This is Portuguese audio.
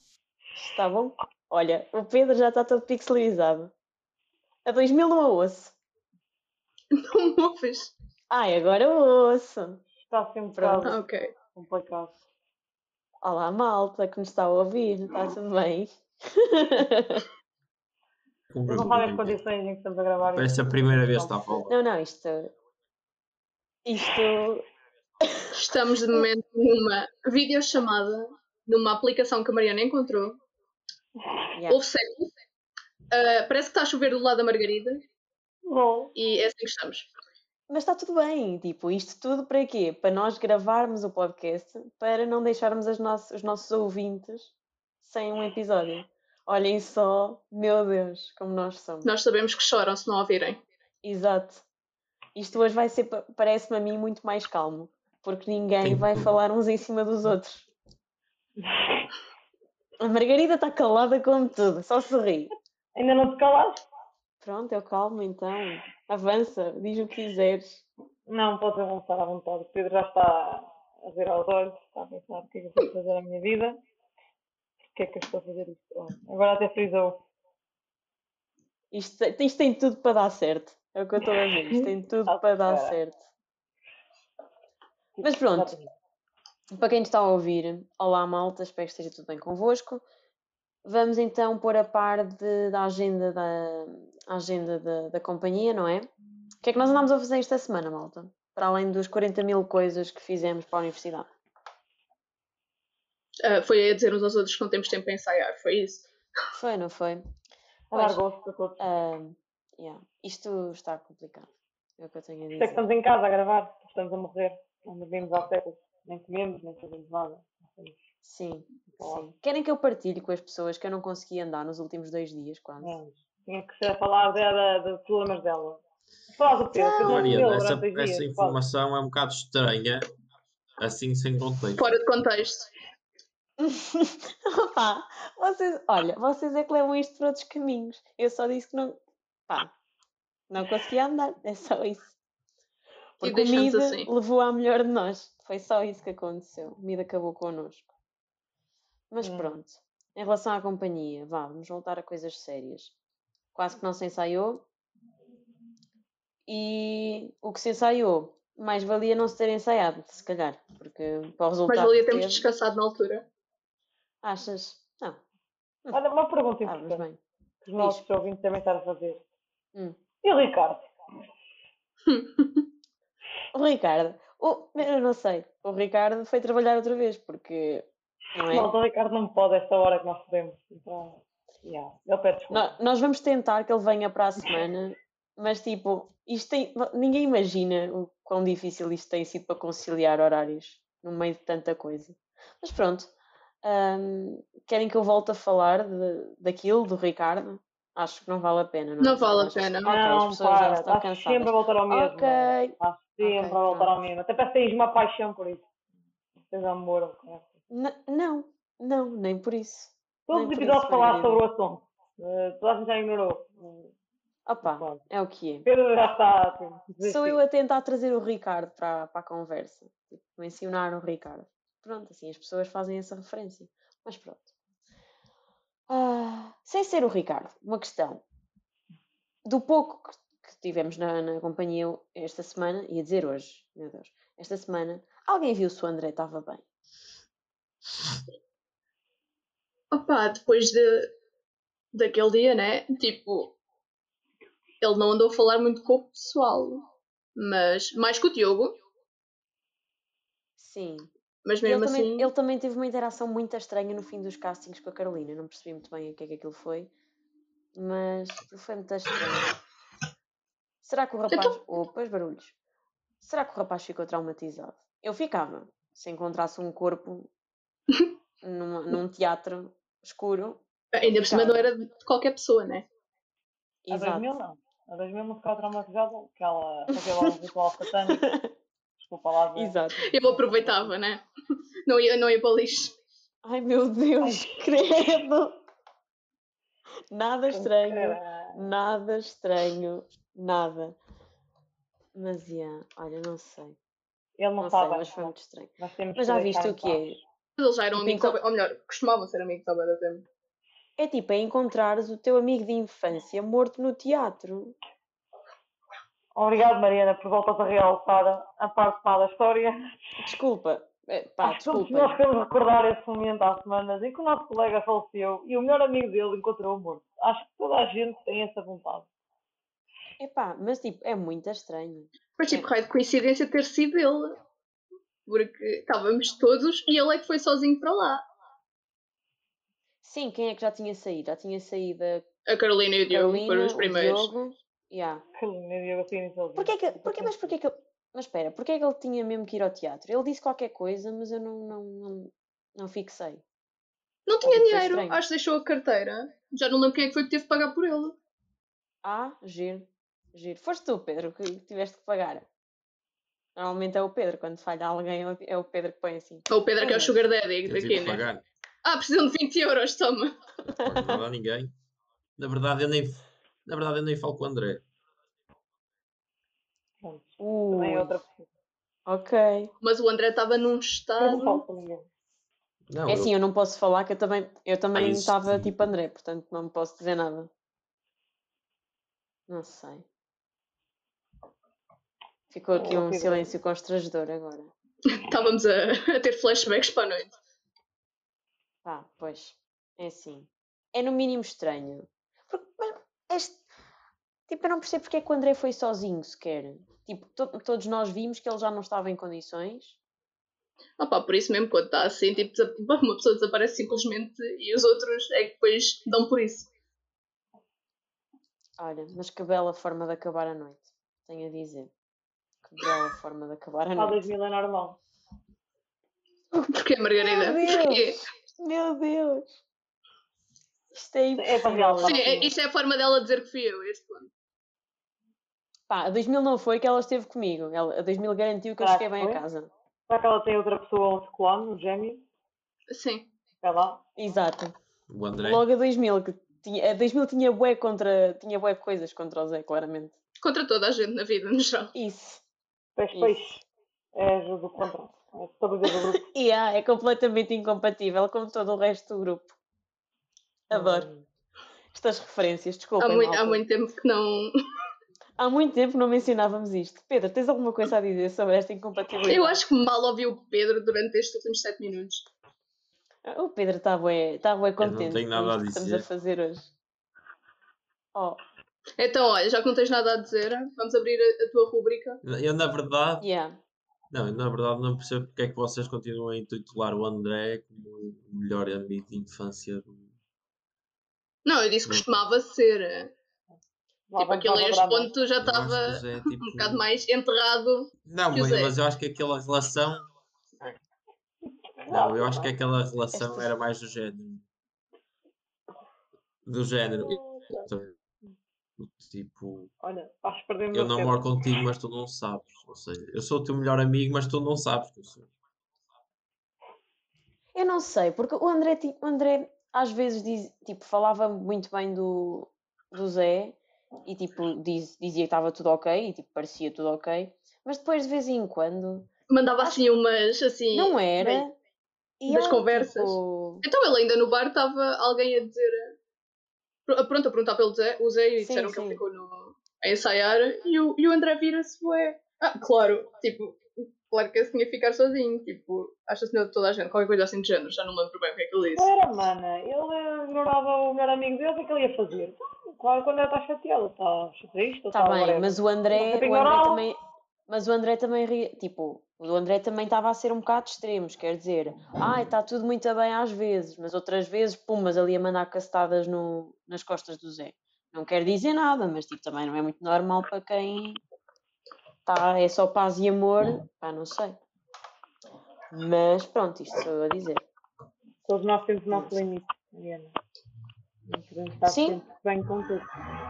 Está bom? Olha, o Pedro já está todo pixelizado. A 2000 não a ouço. Não me ouves? Ai, agora é ouço. Está sempre Pronto. Ah, ok. complicado. Olá, malta que nos está a ouvir. Está tudo bem? Vocês não sabem as condições em que estamos a gravar. isto. Parece a primeira vez tá? que está a falar. Não, não, isto. Isto. Estamos de momento numa videochamada, numa aplicação que a Mariana encontrou. yeah. Houve seco. Ah, parece que está a chover do lado da Margarida Bom, e é assim que estamos. Mas está tudo bem, tipo, isto tudo para quê? Para nós gravarmos o podcast, para não deixarmos as nossas- os nossos ouvintes sem um episódio. Olhem só, meu Deus, como nós somos. Nós sabemos que choram se não ouvirem. Exato. Isto hoje vai ser, pa- parece-me a mim, muito mais calmo, porque ninguém Tem vai tudo. falar uns em cima dos outros. A Margarida está calada como tudo, só sorri. ainda não te calaste? Pronto, eu calmo então. Avança, diz o que quiseres. Não, podes avançar à vontade. O Pedro já está a ver aos olhos, está a pensar o que é que eu estou a fazer à minha vida. Por que é que eu estou a fazer isto? Olha, Agora até frisou. Isto, isto tem tudo para dar certo. É o que eu estou a ver. Isto tem tudo para dar certo. Mas pronto, para quem está a ouvir, olá malta, espero que esteja tudo bem convosco. Vamos então pôr a par de- da agenda, da, a agenda da, da companhia, não é? O que é que nós andámos a fazer esta semana, malta? Para além dos 40 mil coisas que fizemos para a universidade. Ah, foi a dizer uns aos outros que não temos tempo a ensaiar, foi isso. Foi, não foi? A dar gosto a todos. Ah, yeah. Isto está complicado. É o que eu tenho a Isto é que dizer. estamos em casa a gravar, estamos a morrer. Não bebemos há séculos, nem comemos, nem fazemos nada. Então, Sim, Olá. sim. Querem que eu partilhe com as pessoas que eu não consegui andar nos últimos dois dias, quase? Não, Tinha que ser a falar dela, dos problemas dela. Fala do Pedro, que não comeu Mariana, essa, durante dois essa dias. Fala. informação é um bocado estranha, assim sem contexto. Fora de contexto. Opa, vocês, olha, vocês é que levam isto por outros caminhos. Eu só disse que não. Pá, não conseguia andar, é só isso. E Porque a deixamos comida assim. levou à melhor de nós. Foi só isso que aconteceu. A comida acabou connosco. Mas Hum. pronto, em relação à companhia, vá, vamos voltar a coisas sérias. Quase que não se ensaiou. E o que se ensaiou, mais valia não se ter ensaiado, se calhar, porque para o resultado. Mas valia que termos teve, descansado na altura. Achas? Não, Olha, uma pergunta estávamos importante bem. que os nossos ouvintes também estão a fazer. Hum. E o Ricardo? O Ricardo, o, eu não sei, o Ricardo foi trabalhar outra vez, porque não é? Malta, o Ricardo não pode esta hora que nós podemos. Então, yeah, eu peço desculpa. No- nós vamos tentar que ele venha para a semana, mas tipo, isto tem, ninguém imagina o quão difícil isto tem sido para conciliar horários no meio de tanta coisa. Mas pronto, hum, querem que eu volte a falar de, daquilo, do Ricardo? Acho que não vale a pena, não é? Não vale a Acho que- pena. ok, as não, pessoas já para, estão estás cansadas. sempre a voltar ao mesmo. Ok. Estás sempre Ok, a voltar pronto. ao mesmo. Até parece que tens uma paixão por isso. Tens amor ao cara. N- Não, não, nem por isso. é? Todos Nem os por episódios isso, falaram Margarida. sobre o assunto. Eh, toda a gente já ignorou. Eh, Opa, pronto. é o que é. Pedro já está. tipo, Sou desistido. eu a tentar trazer o Ricardo para, para a conversa. Tipo, mencionar o Ricardo. Pronto, assim as pessoas fazem essa referência. Mas pronto. Ah, sem ser o Ricardo, uma questão. Do pouco que, que tivemos na, na companhia esta semana, ia dizer hoje, meu Deus, esta semana, alguém viu se o André estava bem? Opa, depois de, daquele dia, né? Tipo, ele não andou a falar muito com o pessoal, mas mais com o Diogo, Sim. mas E Ele mesmo também, assim. ele também teve uma interação muito estranha no fim dos castings com a Carolina. Não percebi muito bem o que é que aquilo foi, mas foi muito estranho. Será que o rapaz. Então- Opa, os barulhos. Será que o rapaz ficou traumatizado? Eu ficava. Se encontrasse um corpo numa- num teatro escuro. Ainda por cima não era de qualquer pessoa, né? Ah, A Exato. 2000 não. A 2000 não ficava traumatizada. Aquela, aquela ritual satânico. Desculpa lá. Zé. Exato. Eu aproveitava, né? Não ia, não ia para o lixo. Ai meu Deus, credo! Nada estranho. Era- Nada estranho, nada. Mas, yeah, olha, não sei. Ele não, Não tá sei, sabe. mas foi muito estranho. Nós temos Mas que já deixar viste o em que paz. é? Mas eles já eram amigos, Então- há bué- ou melhor, costumavam ser amigos há bué da tempo. É tipo, é encontrares o teu amigo de infância morto no teatro. Obrigado, Mariana, por voltas a realçar a parte má da história. Desculpa. Eh, Pá, Acho que todos desculpa. nós queremos recordar esse momento há semanas em que o nosso colega faleceu e o melhor amigo dele encontrou-o morto. Acho que toda a gente tem essa vontade. Epá, mas tipo, é muito estranho. Mas É. tipo, raio de coincidência ter sido ele. Porque estávamos todos e ele é que foi sozinho para lá. Sim, quem é que já tinha saído? Já tinha saído a A Carolina e o Diogo Carolina, foram os o primeiros. Diogo. Yeah. Que meu Deus, assim, infelizmente. Porquê é que, porquê, mas porquê que ele... Mas espera, porquê é que ele tinha mesmo que ir ao teatro? Ele disse qualquer coisa, mas eu não, não, não, não fixei. Não tinha Foi dinheiro, Ah, é estranho. acho que deixou a carteira. Já não lembro quem é que foi que teve que pagar por ele. Ah, giro, giro. Foste tu, Pedro, que tiveste que pagar. Normalmente é o Pedro, quando falha alguém é o- é o Pedro que põe assim. Ou o Pedro que é o Olha. Sugar Daddy Eu daqui, tive que né? pagar. Ah, precisam de 20 euros, toma. Não pago nada a ninguém. Na verdade, eu nem, na verdade, eu nem falo com o André. Pronto, também Ui, é outra pessoa. ok. Mas o André estava um num Eu não falo estado. com ninguém. Não, É eu- Ah, assim, eu não posso falar que eu também eu também isso estava sim. tipo André, portanto não me posso dizer nada. Não sei. Ficou aqui Oh, um Pedro. silêncio constrangedor agora. Estávamos a, a ter flashbacks para a noite. Pá, pois, é assim. É no mínimo estranho. Porque, mas, é est- Tipo, eu não percebo porque é que o André foi sozinho sequer. Tipo, to- todos nós vimos que ele já não estava em condições. Ah pá, por isso mesmo, quando está assim, tipo, desa- uma pessoa desaparece simplesmente e os outros é que depois dão por isso. Olha, mas que bela forma de acabar a noite, tenho a dizer. Que bela forma de acabar a Há noite. 2000 é normal. Porquê, é Margarida? Ah, é- Meu Porquê? Meu Deus! Isto é É para realçar. Sim, é, isto é a forma dela dizer que fui eu, é este plano. Pá, a 2000 não foi que ela esteve comigo. Ela, a 2000 garantiu que eu Será cheguei que bem a foi? casa. Será que ela tem outra pessoa, um clone, um gêmeo? Sim. Sei lá. Exato. O André. Logo a 2000, que tinha, a 2000 tinha bué contra, tinha bué coisas contra o Zé, claramente. Contra toda a gente na vida, no geral. Isso. Peixe, Isso. peixe. É a ajuda do contrato. É todo o dedo do grupo. E ah, é completamente incompatível com todo o resto do grupo. Adoro Hum. estas referências, desculpa. Há muito, há muito tempo que não. há muito tempo não mencionávamos isto. Pedro, tens alguma coisa a dizer sobre esta incompatibilidade? Eu acho que mal ouvi o Pedro durante estes últimos 7 minutos. O Pedro está bué, tá bué contente. tenho com nada a isto que Estamos dizer. a fazer hoje. Oh, Então, olha, já que não tens nada a dizer, vamos abrir a, a tua rubrica. Eu, na verdade, yeah. não, eu, na verdade, não percebo porque é que vocês continuam a intitular o André como o melhor amigo de infância do. Não, eu disse que costumava ser. Ah, Lá Tipo, vamos aquele é lá este dobrar ponto já Eu acho que estava já é um tipo- bocado mais enterrado. Não, que o mas, Zé. mas eu acho que aquela relação. mais. Não, eu acho que é aquela relação Estas- era mais do género. Do género. Tipo, Olha, acho que perdemos eu o não tempo. moro contigo, mas tu não sabes. Ou seja, eu sou o teu melhor amigo, mas tu não sabes que eu sou. Eu não sei, porque o André, ti- o André às vezes diz, tipo, falava muito bem do, do Zé e tipo, diz- dizia que estava tudo ok e tipo, parecia tudo ok, mas depois de vez em quando Mandava assim umas assim. não era. E das ele, conversas. tipo, Então ele ainda no bar estava alguém a dizer. pr- Pronto, a perguntar pelo Zé, o Zé e Sim, disseram que ele sim. ficou no, a ensaiar e o, e o André vira-se bué. Ah, claro, tipo, claro que esse tinha que ficar sozinho, tipo, acha se de toda a gente, qualquer coisa assim de género, já não me lembro bem o que é que ele disse. Era, mana, ele ignorava o melhor amigo dele, o que é que ele ia fazer? Então, Claro, quando ela está chateada, está chateada, Tá bem, mas o André, Você tem o André moral? também, mas o André também ri- tipo, o André também estava a ser um bocado extremos, quer dizer, ai, está tudo muito bem às vezes, mas outras vezes, pumas ali a mandar castadas no, nas costas do Zé. Não quer dizer nada, mas tipo, também não é muito normal para quem tá, é só paz e amor, pá, não sei. Mas pronto, isto sou eu a dizer. Todos nós temos o nosso limite, Mariana. Não podemos estar Sim. sempre bem com tudo.